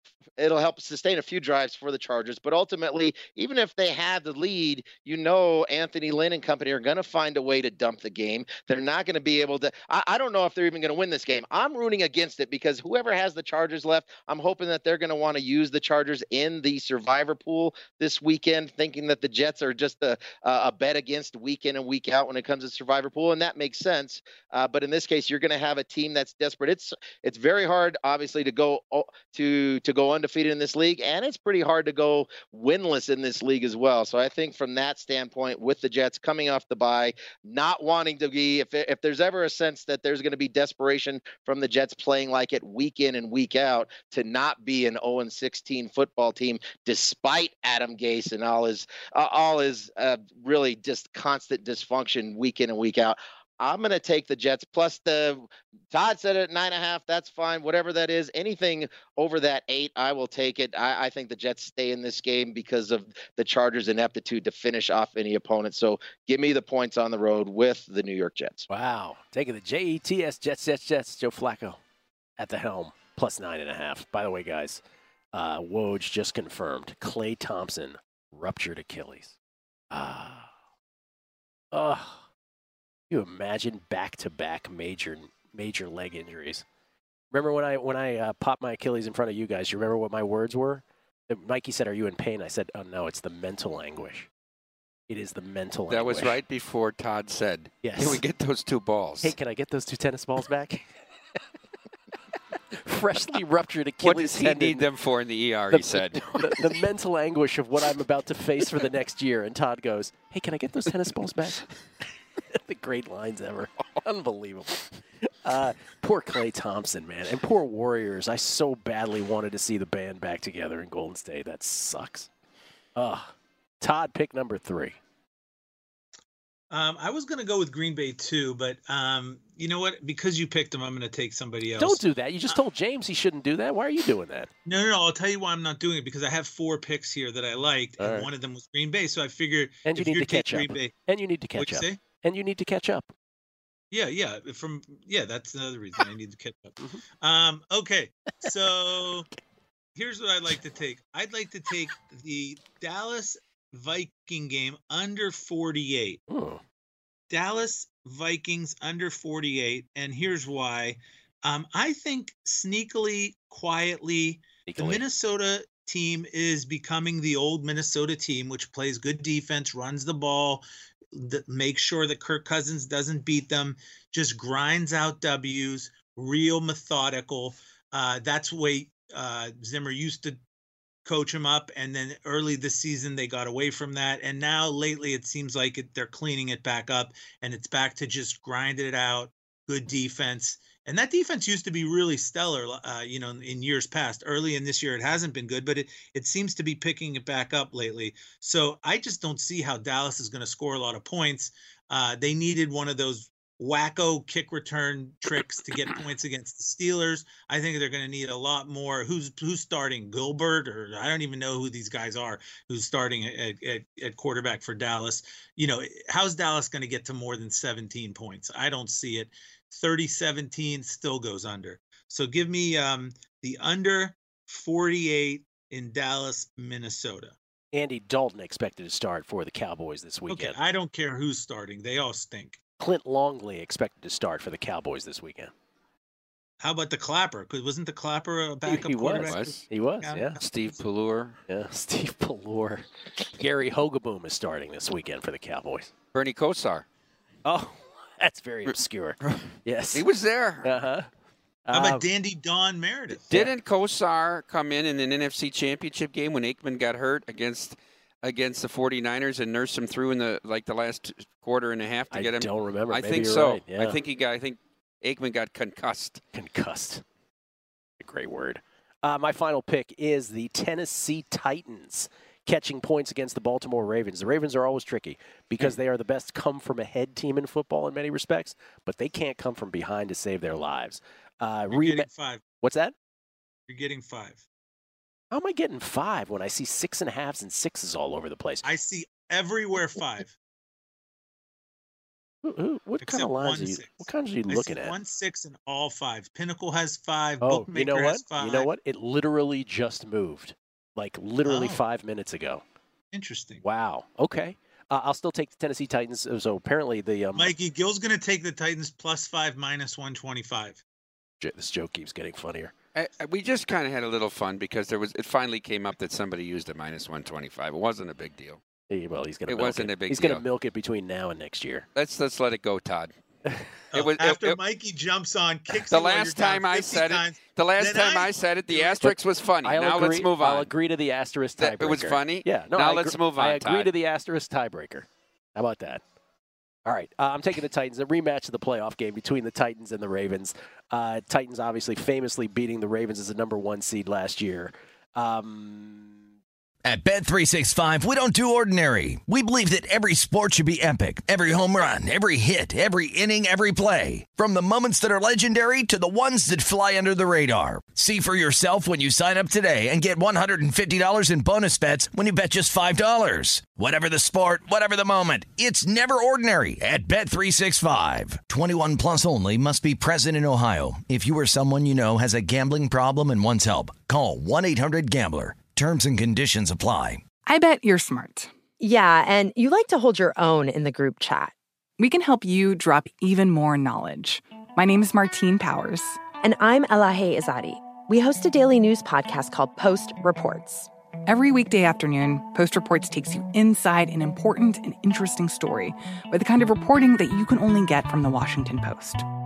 it'll help sustain a few drives for the Chargers. But ultimately, even if they have the lead, you know Anthony Lynn and company are going to find a way to dump the game. They're not going to be able to. I, I don't know if they're even going to win this game. I'm rooting against it because whoever has the Chargers left, I'm hoping that they're going to want to use the Chargers in the survivor pool this weekend, thinking that the Jets are just a, a bet against week in and week out when it comes to survivor pool, and that makes sense. Uh, but in this case, you're going to have a team that's desperate. It's it's very hard, obviously, to go to to go undefeated in this league, and it's pretty hard to go winless in this league as well. So I think from that standpoint, with the Jets coming off the bye, not wanting to be, if if there's ever a sense that there's going to be desperation from the Jets playing like it week in and week out, to not be an 0 16 football team despite Adam Gase and all his uh, all his uh, really just constant dysfunction week in and week out. I'm going to take the Jets plus the. Todd said it nine and a half. That's fine. Whatever that is, anything over that eight, I will take it. I, I, think the Jets stay in this game because of the Chargers' ineptitude to finish off any opponent. So give me the points on the road with the New York Jets. Wow, taking the J E T S Jets, Jets, Jets. Joe Flacco at the helm, plus nine and a half. By the way, guys, uh, Woj just confirmed Klay Thompson ruptured Achilles. Ah, ugh you imagine back-to-back major major leg injuries? Remember when I when I uh, popped my Achilles in front of you guys? You remember what my words were? Mikey said, "Are you in pain?" I said, "Oh no, it's the mental anguish. It is the mental." That anguish. was right before Todd said, "Yes, can we get those two balls?" Hey, can I get those two tennis balls back? Freshly ruptured Achilles What does he tendon. need them for in the ER? The, he said. the, the mental anguish of what I'm about to face for the next year. And Todd goes, "Hey, can I get those tennis balls back?" the great lines ever. Unbelievable. Uh, poor Klay Thompson, man. And poor Warriors. I so badly wanted to see the band back together in Golden State. That sucks. Uh, Todd, pick number three. Um, I was going to go with Green Bay too, but um, you know what? Because you picked them, I'm going to take somebody else. Don't do that. You just told James he shouldn't do that. Why are you doing that? No, no, no. I'll tell you why I'm not doing it because I have four picks here that I liked, All and right. one of them was Green Bay. So I figured And you need you're to catch up. Bay, And you need to catch up. say? And you need to catch up. Yeah, yeah. From yeah, that's another reason I need to catch up. Mm-hmm. Um, okay, so here's what I'd like to take. I'd like to take the Dallas Viking game under 48. Oh. Dallas Vikings under 48, and here's why. Um, I think sneakily, quietly, the Minnesota team is becoming the old Minnesota team, which plays good defense, runs the ball, th- makes sure that Kirk Cousins doesn't beat them, just grinds out W's, real methodical. Uh, that's the way uh, Zimmer used to coach him up. And then early this season, they got away from that. And now lately, it seems like it, they're cleaning it back up and it's back to just grinding it out, good defense. And that defense used to be really stellar, uh, you know, in years past. Early in this year, it hasn't been good, but it, it seems to be picking it back up lately. So I just don't see how Dallas is going to score a lot of points. Uh, they needed one of those wacko kick return tricks to get points against the Steelers. I think they're going to need a lot more. Who's who's starting Gilbert or I don't even know who these guys are. Who's starting at, at, at quarterback for Dallas? You know, how's Dallas going to get to more than 17 points? I don't see it. 30-17 still goes under. So give me um, the under 48 in Dallas, Minnesota. Andy Dalton expected to start for the Cowboys this weekend. Okay. I don't care who's starting. They all stink. Clint Longley expected to start for the Cowboys this weekend. How about the Clapper? Because wasn't the Clapper a backup he was. quarterback? Was. He was, Yeah. yeah. Steve Pelluer, Yeah, Steve Pelluer. Gary Hogeboom is starting this weekend for the Cowboys. Bernie Kosar. Oh, that's very obscure. Yes. He was there. Uh-huh. How about Uh, Dandy Don Meredith? Didn't Kosar come in in an NFC Championship game when Aikman got hurt against against the 49ers and nurse him through in the like the last quarter and a half to I get him? I don't remember. I Maybe think so. right, yeah. I think he got. I think Aikman got concussed. concussed. A great word. Uh, my final pick is the Tennessee Titans catching points against the Baltimore Ravens. The Ravens are always tricky because they are the best come from ahead team in football in many respects, but they can't come from behind to save their lives. Uh, You're rema- getting five. What's that? You're getting five. How am I getting five when I see six and a halves and sixes all over the place? I see everywhere five. Who- what kind of lines are you? six. What kinds are you I looking at? one six and all five. Pinnacle has five. Oh, Bookmaker you know what? has five. You know what? It literally just moved, like literally Oh. five minutes ago. Interesting. Wow. Okay. Uh, I'll still take the Tennessee Titans. Uh, So apparently the um, Mikey Gill's going to take the Titans plus five minus one twenty five. this joke keeps getting funnier. I, I- we just kind of had a little fun because there was. It finally came up that somebody used a minus 125. It wasn't a big deal. Hey, well, he's gonna. It milk wasn't it. a big He's gonna milk it between now and next year. Let's let's let it go, Todd. Oh, was- after it- Mikey jumps on, kicks The you while you're last time I 50 said it, the last time I I said it, the asterisk was funny. I'll now agree, let's move on. I'll agree to the asterisk tiebreaker. it was funny? Yeah. No. Now I let's agree- move on. I agree Todd. to the asterisk tiebreaker. How about that? All right, uh, I'm taking the Titans. A rematch of the playoff game between the Titans and the Ravens. Uh, Titans obviously famously beating the Ravens as a number one seed last year. Um, At Bet365, we don't do ordinary. We believe that every sport should be epic. Every home run, every hit, every inning, every play. From the moments that are legendary to the ones that fly under the radar. See for yourself when you sign up today and get $150 in bonus bets when you bet just $5. Whatever the sport, whatever the moment, it's never ordinary at Bet365. 21 plus only must be present in Ohio. If you or someone you know has a gambling problem and wants help, call 1-800-GAMBLER. Terms and conditions apply. I bet you're smart. Yeah, and you like to hold your own in the group chat. We can help you drop even more knowledge. My name is Martine Powers. And I'm Elahe Izadi. We host a daily news podcast called Post Reports. Every weekday afternoon, Post Reports takes you inside an important and interesting story with the kind of reporting that you can only get from the Washington Post.